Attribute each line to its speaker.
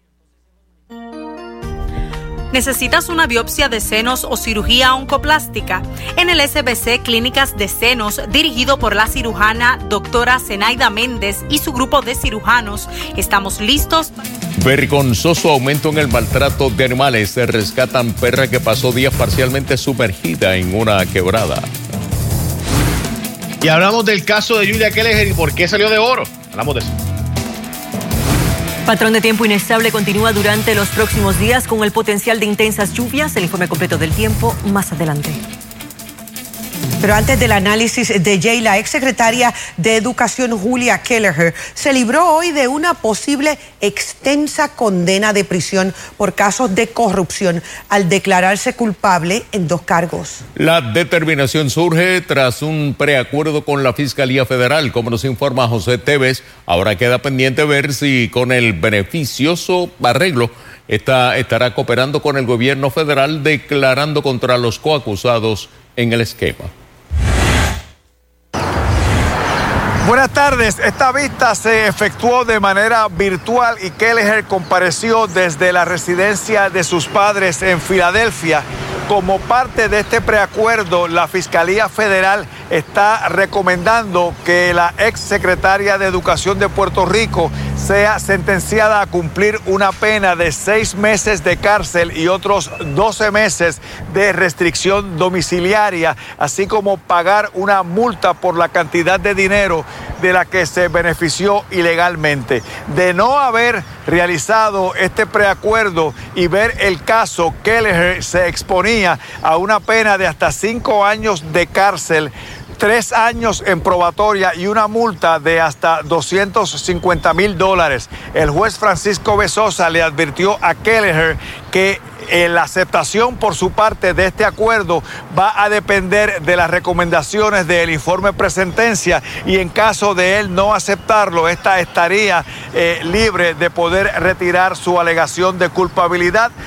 Speaker 1: ¿Necesitas una biopsia de senos o cirugía oncoplástica? En el SBC Clínicas de Senos, dirigido por la cirujana doctora Zenaida Méndez y su grupo de cirujanos, estamos listos.
Speaker 2: Vergonzoso aumento en el maltrato de animales. Se rescatan perra que pasó días parcialmente sumergida en una quebrada.
Speaker 3: Y hablamos del caso de Julia Kelleher y por qué salió de oro. Hablamos de eso.
Speaker 4: Patrón de tiempo inestable continúa durante los próximos días con el potencial de intensas lluvias. El informe completo del tiempo más adelante.
Speaker 5: Pero antes del análisis de Jay, la exsecretaria de Educación Julia Kelleher se libró hoy de una posible extensa condena de prisión por casos de corrupción al declararse culpable en dos cargos.
Speaker 2: La determinación surge tras un preacuerdo con la Fiscalía Federal, como nos informa José Tevez. Ahora queda pendiente ver si con el beneficioso arreglo esta, estará cooperando con el gobierno federal declarando contra los coacusados en el esquema.
Speaker 6: Buenas tardes. Esta vista se efectuó de manera virtual y Kelleher compareció desde la residencia de sus padres en Filadelfia. Como parte de este preacuerdo, la Fiscalía Federal está recomendando que la ex secretaria de Educación de Puerto Rico sea sentenciada a cumplir una pena de seis meses de cárcel y otros 12 meses de restricción domiciliaria, así como pagar una multa por la cantidad de dinero de la que se benefició ilegalmente. De no haber realizado este preacuerdo y ver el caso, Kelleher se exponía a una pena de hasta cinco años de cárcel tres años en probatoria y una multa de hasta 250 mil dólares. El juez Francisco Besosa le advirtió a Kelleher que eh, la aceptación por su parte de este acuerdo va a depender de las recomendaciones del informe presentencia y en caso de él no aceptarlo, esta estaría eh, libre de poder retirar su alegación de culpabilidad